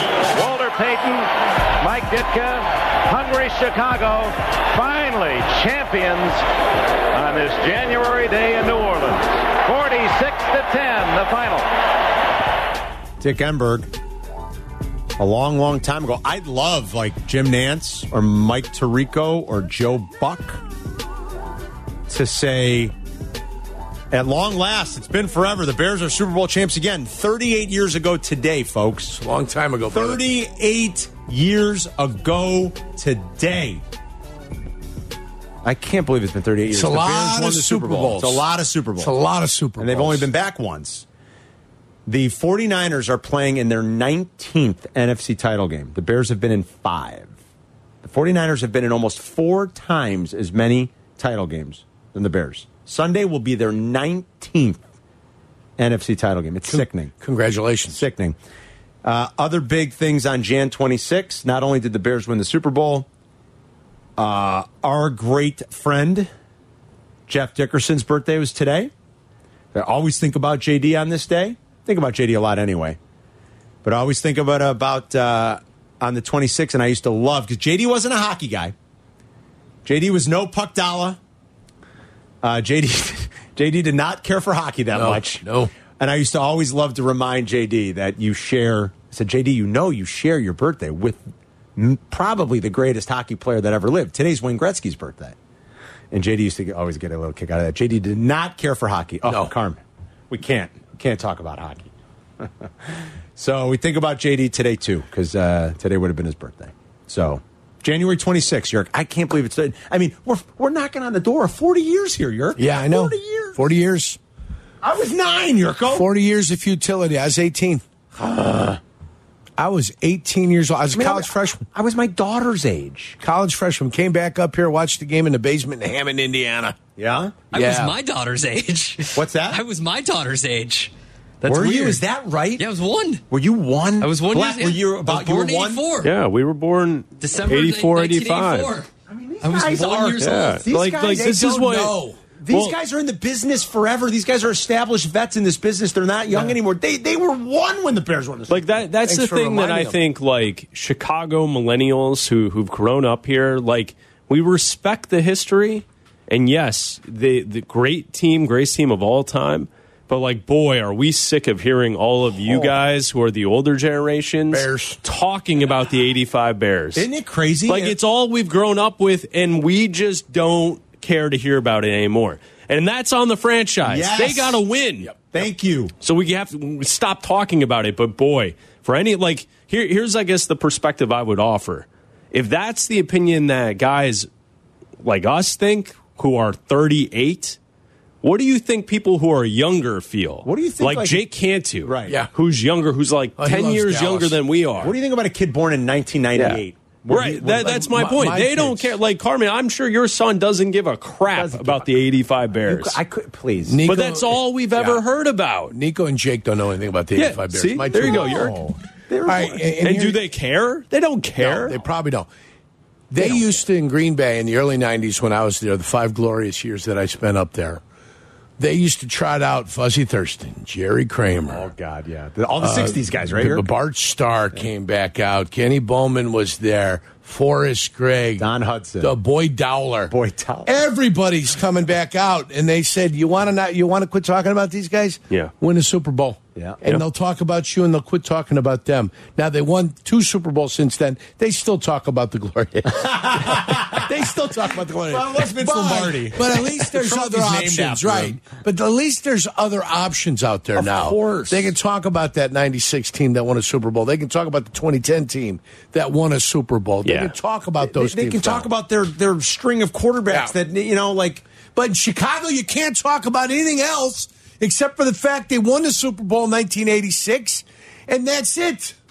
Walter Payton, Mike Ditka, hungry Chicago, finally champions on this January day in New Orleans. 46 to 10, the final. Dick Enberg a long, long time ago. I'd love like Jim Nance or Mike Tirico or Joe Buck to say, at long last, it's been forever. The Bears are Super Bowl champs again. 38 years ago today, folks. Long time ago. brother. 38 years ago today. I can't believe it's been 38 years. It's a The Bears lot won of the Super Bowls. It's a lot of Super Bowls. It's a lot of Super And they've Bowls. only been back once. The 49ers are playing in their 19th NFC title game. The Bears have been in five. The 49ers have been in almost four times as many title games than the Bears. Sunday will be their 19th NFC title game. It's sickening. Congratulations. Sickening. Uh, other big things on Jan 26. Not only did the Bears win the Super Bowl, uh, our great friend Jeff Dickerson's birthday was today. I always think about JD on this day. Think about JD a lot anyway, but I always think about about uh, on the 26th. And I used to love because JD wasn't a hockey guy. JD was no puck dollar. Uh, JD JD did not care for hockey that No, much. no. And I used to always love to remind JD that you share. I said, JD, you know you share your birthday with m- probably the greatest hockey player that ever lived. Today's Wayne Gretzky's birthday. And JD used to get- always get a little kick out of that. JD did not care for hockey. Oh, No. Carmen, we can't can't talk about hockey. so we think about JD today too, because uh, today would have been his birthday. So January 26th, Yerk. I can't believe it's. I mean, we're we're knocking on the door of 40 years here, Yerk. Yeah, I know. 40 years. 40 years. I was nine, Yurko. 40 years of futility. I was 18. I was 18 years old. I was a I mean, I college was- freshman. I was my daughter's age. College freshman. Came back up here, watched the game in the basement in Hammond, Indiana. Yeah. I was Yeah. my daughter's age. What's that? I was my daughter's age. That's were you? weird. Is that right? Yeah, I was one. Were you one? I was one. Black, years, were yeah. you I about was you were born one? 84. Yeah, we were born December eighty four, eighty 1984. five. I mean, these I was guys one are, years Yeah. old. These Like- guys, like, they this is don't what- know. These Well- guys are in the business forever. These guys are established vets in this business. They're not young anymore. They they were one when the Bears won the Super Like that that's Thanks the for thing that reminding I them. think like Chicago millennials who who've grown up here, like we respect the history and yes, the the great team, greatest team of all time. But like, boy, are we sick of hearing all of Oh. you guys who are the older generations Bears. talking about the '85 Bears? Bowl. Isn't it crazy? Like it's all we've grown up with, and we just don't care to hear about it anymore. And that's on the franchise. Yes. They got to win. Thank you. So we have to stop talking about it. But boy, for any like here, here's I guess the perspective I would offer. If that's the opinion that guys like us think, who are 38, what do you think people who are younger feel? What do you think, Like, like- Jake Cantu, Right. Yeah. Who's younger? Who's like Oh, he 10 loves years Dallas. younger than we are? What do you think about a kid born in 1998? Would Right. he- would- that, that's my, my- point. my they don't kids- care. Like Carmen, I'm sure your son doesn't give a crap Doesn't give about a the 85 Bears. I could please. Nico- but that's all we've ever Yeah. heard about. Nico and Jake don't know anything about the Yeah, 85 Bears. see? There you two- go, Yerk. Oh. All right, and, and And, do here- they care? They don't care. No, they probably don't. They, used to in Green Bay in the early '90s when I was there, the five glorious years that I spent up there. They used to trot out Fuzzy Thurston, Jerry Oh, Kramer, God, yeah. The- Uh, all the 60s guys, right? B- Here? Bart Starr came back out, Kenny Bowman was there, Forrest Gregg, Don Hudson. the boy Dowler, Boy Dowler. Everybody's coming back out, and they said, "You want to not? You want to quit talking about these guys? Yeah. win a Super Bowl. Yeah. and Yeah. they'll talk about you, and they'll quit talking about them. Now they won two Super Bowls since then. They still talk about the glory. they still talk about the glory. Well, unless Vince but, Lombardi. But at least there's Trump other is named options, after right? him. But at least there's other options out there Of now. course. they can talk about that '96 team that won a Super Bowl. They can talk about the 2010 team that won a Super Bowl. They Yeah. can talk about They, those. they teams can now. talk about their, their string of quarterbacks Yeah. that, you know, like. But in Chicago, you can't talk about anything else except for the fact they won the Super Bowl in 1986, and that's it.